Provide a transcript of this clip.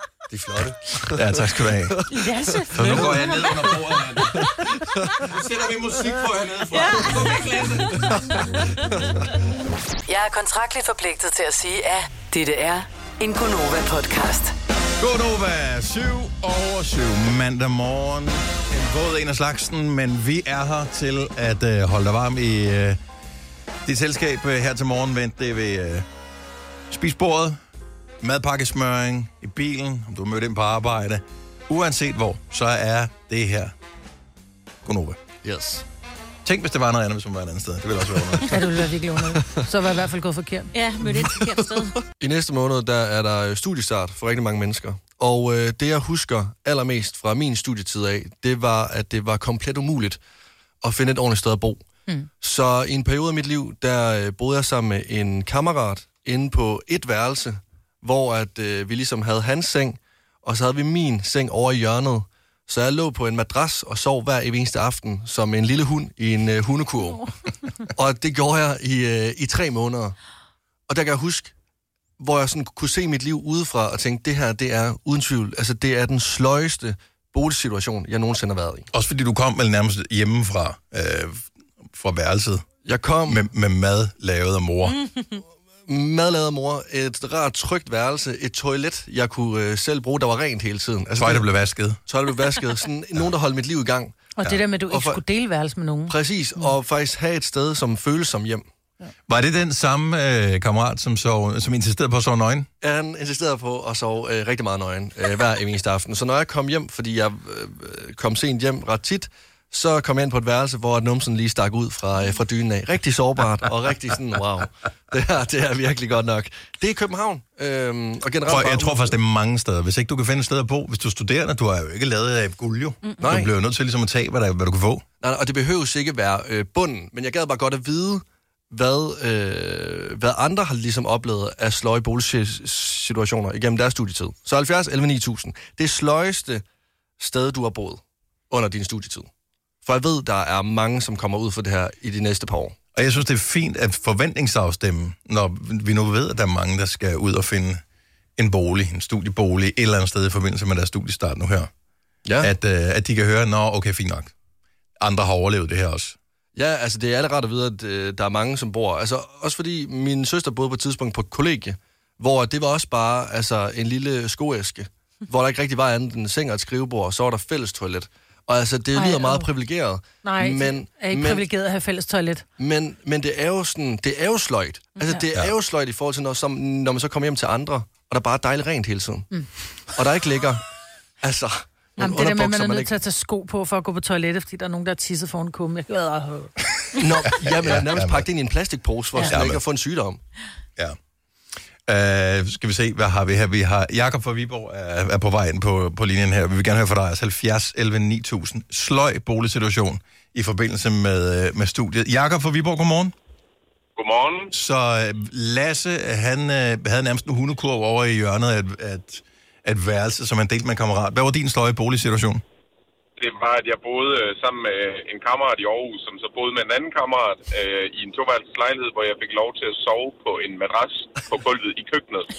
De er flotte. Ja, tak skal du have. Lasse, Så nu går jeg ned under bordet. Nu sætter vi musik på hernede fra. Jeg er kontraktligt forpligtet til at sige, at dette er en Gunova-podcast. Godnova, 7 over 7 mandag morgen. En våd en af slagsen, men vi er her til at øh, holde dig varm i øh, dit selskab øh, her til morgen. Vent det er ved øh, spisbordet, madpakkesmøring, i bilen, om du mødte ind på arbejde. Uanset hvor, så er det her Godnova. Yes. Tænk, hvis det var noget andet, hvis man var et andet sted. Det ville også være underligt. Ja, det ville være virkelig underligt. Så var jeg i hvert fald gået forkert. Ja, mødte et forkert sted. I næste måned, der er der øh, studiestart for rigtig mange mennesker. Og øh, det, jeg husker allermest fra min studietid af, det var, at det var komplet umuligt at finde et ordentligt sted at bo. Mm. Så i en periode af mit liv, der øh, boede jeg sammen med en kammerat inde på et værelse, hvor at øh, vi ligesom havde hans seng, og så havde vi min seng over i hjørnet. Så jeg lå på en madras og sov hver evig eneste aften som en lille hund i en øh, hundekurv. og det gjorde jeg i, øh, i tre måneder. Og der kan jeg huske, hvor jeg sådan kunne se mit liv udefra og tænke, det her, det er uden tvivl, altså det er den sløjeste boligsituation, jeg nogensinde har været i. Også fordi du kom vel nærmest hjemmefra, øh, fra værelset, Jeg kom med med, med mad lavet af mor. Mm. madlader mor, et rart trygt værelse, et toilet, jeg kunne øh, selv bruge, der var rent hele tiden. Altså, Tøj, der blev vasket. tøj, der blev vasket, sådan nogen, der holdt mit liv i gang. Og det der med, at du ikke Og for- skulle Mm. dele værelse med nogen. Præcis, og faktisk have et sted, som føles som hjem. Var det den samme øh, kammerat, som, sov, som insisterede på at sove nøgen? Han insisterede på at sove øh, rigtig meget nøgen øh, hver eneste aften. Så når jeg kom hjem, fordi jeg øh, kom sent hjem ret tit, så kom jeg ind på et værelse, hvor at numsen lige stak ud fra, øh, fra dynen af. Rigtig sårbart og rigtig sådan, wow, det her det er virkelig godt nok. Det er København. Øh, og generelt For, bare- jeg tror faktisk, det er mange steder. Hvis ikke du kan finde et sted at bo, hvis du er studerende, du har jo ikke lavet af guld, jo. Mm. Du Nej. bliver jo nødt til ligesom at tage, hvad, der, hvad du kan få. Nej, nej, og det behøves ikke være øh, bunden, men jeg gad bare godt at vide, hvad, øh, hvad andre har ligesom oplevet af sløje boligsituationer igennem deres studietid. Så 70, 11, 9000. Det sløjeste sted, du har boet under din studietid. For jeg ved, der er mange, som kommer ud for det her i de næste par år. Og jeg synes, det er fint at forventningsafstemme, når vi nu ved, at der er mange, der skal ud og finde en bolig, en studiebolig, et eller andet sted i forbindelse med deres studiestart nu her. Ja. At, At, øh, at de kan høre, nå, okay, fint nok. Andre har overlevet det her også. ja, altså det er allerede at vide, at øh, der er mange, som bor. Altså også fordi min søster boede på et tidspunkt på et kollegie, hvor det var også bare altså, en lille skoæske, hvor der ikke rigtig var andet end en seng og et skrivebord, og så var der fælles toilet. Og altså, det Ej, lyder meget åh. privilegeret. Nej, men, men, er ikke men, privilegeret at have fælles toilet. men, men det er jo sådan, det er jo sløjt. Altså, det er jo sløjt i forhold til, når, som, når man så kommer hjem til andre, og der er bare dejligt rent hele tiden. Mm. Og der ikke ligger, altså, nogle Jamen, det der med, at man underbukser, er nødt ikke- til at tage sko på for at gå på toilettet, fordi der er nogen, der har tisset foran kummen. Jeg glæder mig. Nå, jamen, ja, nærmest jamen. pakket ind i en plastikpose, for ja. sådan Jamen. ikke at få en sygdom. Ja. Uh, skal vi se, hvad har vi her? Vi har Jakob fra Viborg er, er på vej ind på, på linjen her. Vi vil gerne høre fra dig. Altså 70 11 9000. Sløj boligsituation i forbindelse med, øh, med studiet. Jakob fra Viborg, godmorgen. Godmorgen. Så øh, Lasse, han øh, havde nærmest en hundekurv over i hjørnet af et, at, et værelse, som han delte med en kammerat. Hvad var din sløje boligsituation? Det var, at jeg boede øh, sammen med øh, en kammerat i Aarhus, som så boede med en anden kammerat øh, i en toværelses lejlighed, hvor jeg fik lov til at sove på en madras på gulvet i køkkenet.